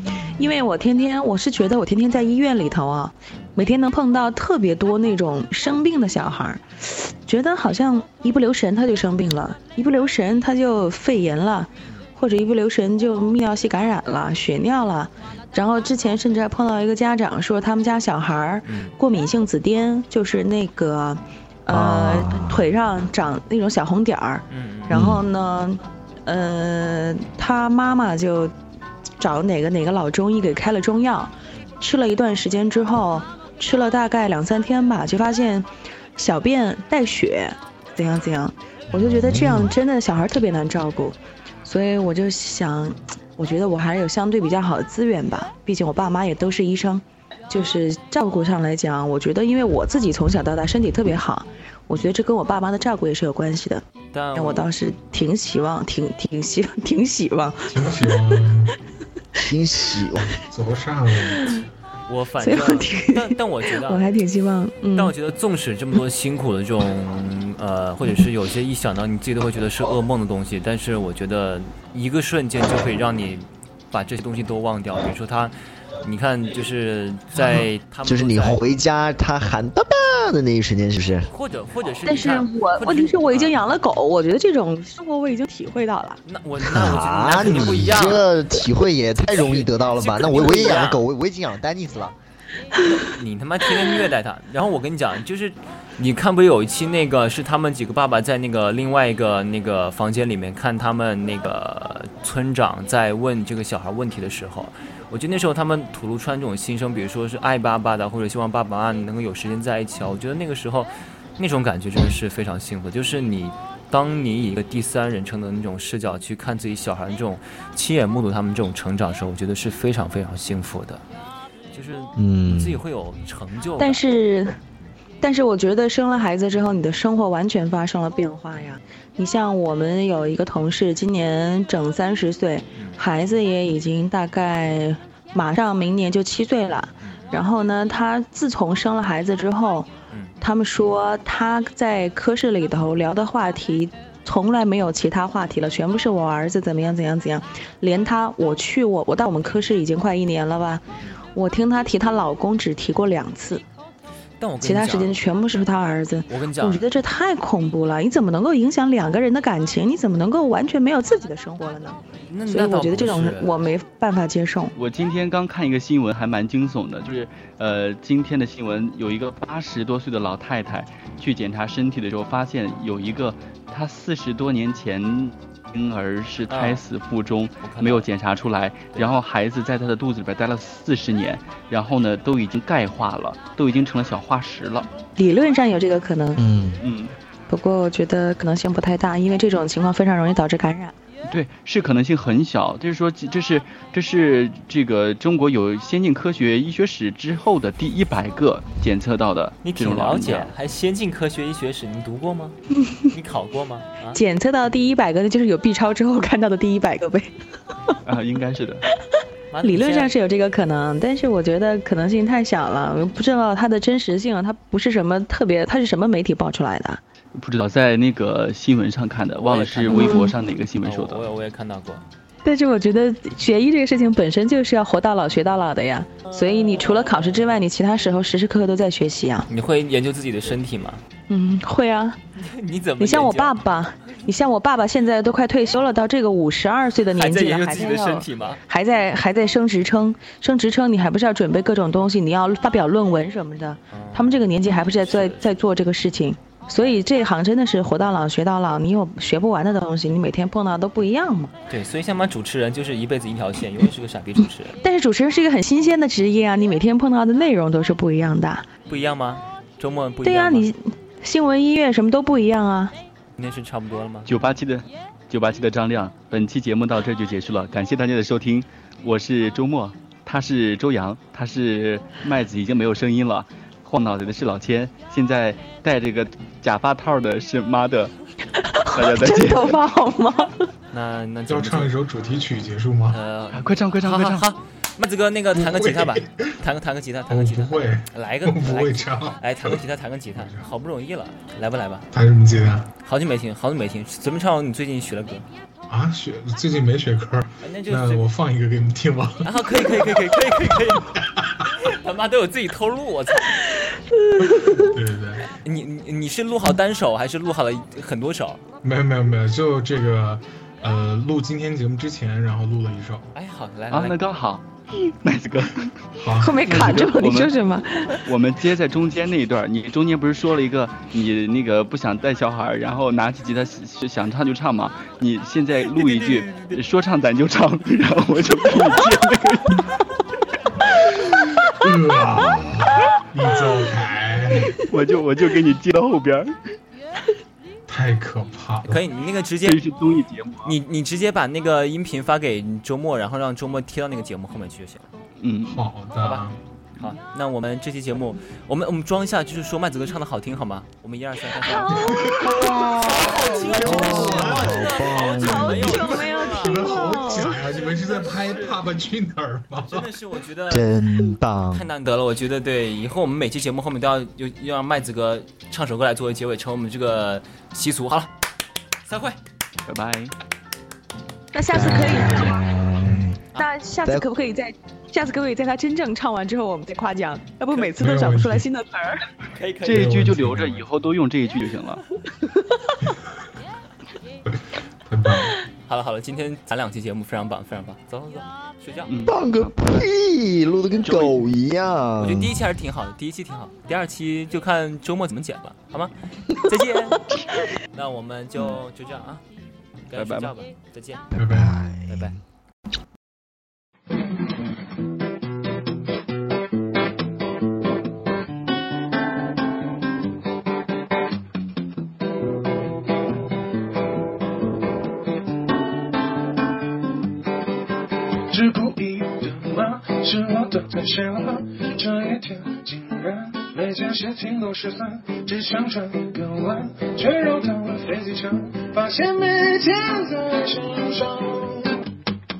因为我天天，我是觉得我天天在医院里头啊，每天能碰到特别多那种生病的小孩儿，觉得好像一不留神他就生病了，一不留神他就肺炎了，或者一不留神就泌尿系感染了、血尿了。然后之前甚至还碰到一个家长说，他们家小孩儿嗯过敏性紫癜，就是那个，呃，啊腿上长那种小红点儿，嗯，嗯然后呢，呃，他妈妈就找哪个哪个老中医给开了中药，吃了一段时间之后，吃了大概两三天吧，就发现小便带血，怎样怎样，我就觉得这样真的小孩特别难照顾，所以我就想，我觉得我还是有相对比较好的资源吧，毕竟我爸妈也都是医生。就是照顾上来讲，我觉得因为我自己从小到大身体特别好，我觉得这跟我爸妈的照顾也是有关系的。但但我倒是挺希望，挺挺希 望，挺希望。挺喜欢挺喜欢，啊走煞了，我反所以正我挺但但我觉得啊我还挺希望，嗯但，我觉得，纵使这么多辛苦的这种，呃，或者是有些一想到你自己都会觉得是噩梦的东西，但是我觉得一个瞬间就可以让你把这些东西都忘掉。比如说他，你看，就是 在他们就是你都在回家他喊爸爸的那一瞬间，是不是？或者或者是你但是看，我或者问题是我已经你看养了狗，我觉得这种生活我已经体会到了。那我那我觉得啊，那肯你定不一样。这体会也太容易得到了吧？那我我也养了狗，我我已经养了丹尼斯了。你他妈天天虐待他。然后我跟你讲，就是你看，不是有一期那个是他们几个爸爸在那个另外一个那个房间里面看他们那个村长在问这个小孩问题的时候，我觉得那时候他们吐露出来这种心声，比如说是爱爸爸的，或者希望爸爸妈妈能够有时间在一起啊。我觉得那个时候，那种感觉真的是非常幸福。就是你，当你以一个第三人称的那种视角去看自己小孩这种亲眼目睹他们这种成长的时候，我觉得是非常非常幸福的，就是嗯自己会有成就感。但是，但是我觉得生了孩子之后，你的生活完全发生了变化呀。你像我们有一个同事，今年整三十岁，嗯孩子也已经大概马上明年就七岁了。然后呢，他自从生了孩子之后嗯，他们说他在科室里头聊的话题。从来没有其他话题了，全部是我儿子怎么样怎样怎样，连他我去我我到我们科室已经快一年了吧，我听她提她老公只提过两次，但我跟其你他讲时间全部是她儿子。我跟你讲我觉，得这太恐怖了！你怎么能够影响两个人的感情？你怎么能够完全没有自己的生活了呢？那所嗯以那倒我觉得不这种是人我没办法接受。我今天刚看一个新闻，还蛮惊悚的，就是呃，今天的新闻有一个八十多岁的老太太去检查身体的时候，发现有一个她四十多年前婴儿是胎死腹中，我看到没有检查出来，然后孩子在她的肚子里边待了四十年，然后呢都已经钙化了，都已经成了小化石了。理论上有这个可能，嗯，嗯，不过我觉得可能性不太大，因为这种情况非常容易导致感染。对，是可能性很小。就是说，这是这是这个中国有先进科学医学史之后的第一百个检测到的你这挺种老了人解家。，还先进科学医学史，你读过 吗？你考过吗？啊，检测到第一百个，那就是有 B 超之后看到的第一百个呗。啊，应该是的。妈的理论你现上在是有这个可能，但是我觉得可能性太小了，不知道它的真实性，它不是什么特别，它是什么媒体爆出来的？不知道在那个新闻上看的，忘了是微博上哪个新闻哦说的我。也我也看到过。但是我觉得学医这个事情本身就是要活到老学到老的呀，所以你除了考试之外，你其他时候时时刻刻都在学习啊。你会研究自己的身体吗？ 嗯，会啊。你怎么？你像我爸，爸，你像我爸爸现在都快退休了，到这个五十二岁的还年在纪研了，究还自己在的身要体吗？还在还在升职称，升职称你还不是要准备各种东西，你要发表论文什么的。哦他们这个年纪还不是在在在做这个事情，所以这行真的是活到老学到老，你有学不完的东西，你每天碰到都不一样嘛。对，所以像我们主持人就是一辈子一条线，永远是个傻逼主持人，但是主持人是一个很新鲜的职业啊，你每天碰到的内容都是不一样的。不一样吗？周末不一对呀、啊样吗？你新闻、音乐什么都不一样啊。那是差不多了吗？九八七的，九八七的张亮，本期节目到这就结束了，感谢大家的收听，我是周末，他是周洋，他是麦子已经没有声音了，晃脑袋的是老千，现在戴这个假发套的是 妈的，大家再真见，头发好吗？ 那那节要目唱一就首主题曲结束吗？呃，啊快唱快唱好快好唱，好，麦子哥那个弹个吉他吧，弹个弹个吉他，弹我个吉不他，会，来一个我不来会个，唱。来弹个吉他，弹个吉他，好不容易了，来吧来吧，弹什么吉他？好久没听，好久没听，随便唱你最近学的歌，啊，学最近没学歌，哎那就那随我放一个给你们听吧。 啊，可以可以可以可以可以可以 可以，他妈都有自己偷录，我操！对对对，你你你是录好单首还是录好了很多首？没有没有没有，就这个，呃，录今天节目之前，然后录了一首。哎，好，来来，啊那来，刚好，麦子哥，后好，面卡住了，你我们说什么？我们接在中间那一段，你中间不是说了一个你那个不想带小孩儿，然后拿起吉他想想唱就唱嘛？你现在录一句，呃说唱咱就唱，然后我就给你接那个。啊，李兆凯我就我就给你接到后边儿，太可怕了。可以，你那个直接这，是综艺节目啊。你你直接把那个音频发给周末，然后让周末贴到那个节目后面去就行了。嗯，好的，吧好，那我们这期节目，我们我们装一下，就是说麦子哥唱的好听好吗？我们一二三，三三。好棒！久没有你们好假呀！你们是在拍《爸爸去哪儿》吗？真的是，我觉得真棒太！难得了。我觉得对，以后我们每期节目后面都要有要让麦子哥唱首歌来作为结尾，成为我们这个习俗。好了，散会。拜拜。那下次可以，嗯那下次可不可以在，下次可不可以在他真正唱完之后我们再夸奖？要不每次没都有找不问出来题新的词儿。 可以可这一句就留着，以后都用这一句就行了。太棒了！好了好了，今天咱两期节目非常棒，非常棒。走走走，睡觉。嗯，棒个屁，录的跟狗一样。哎我觉得第一期还是挺好的，第一期挺好，第二期就看周末怎么剪吧，好吗？再见。那我们就就这样啊，该睡觉吧，再见，拜拜。拜拜拜。是我的胆怯了，这一天竟然每件事情都失算，只想转个弯，却绕到了飞机场，发现每天在身上。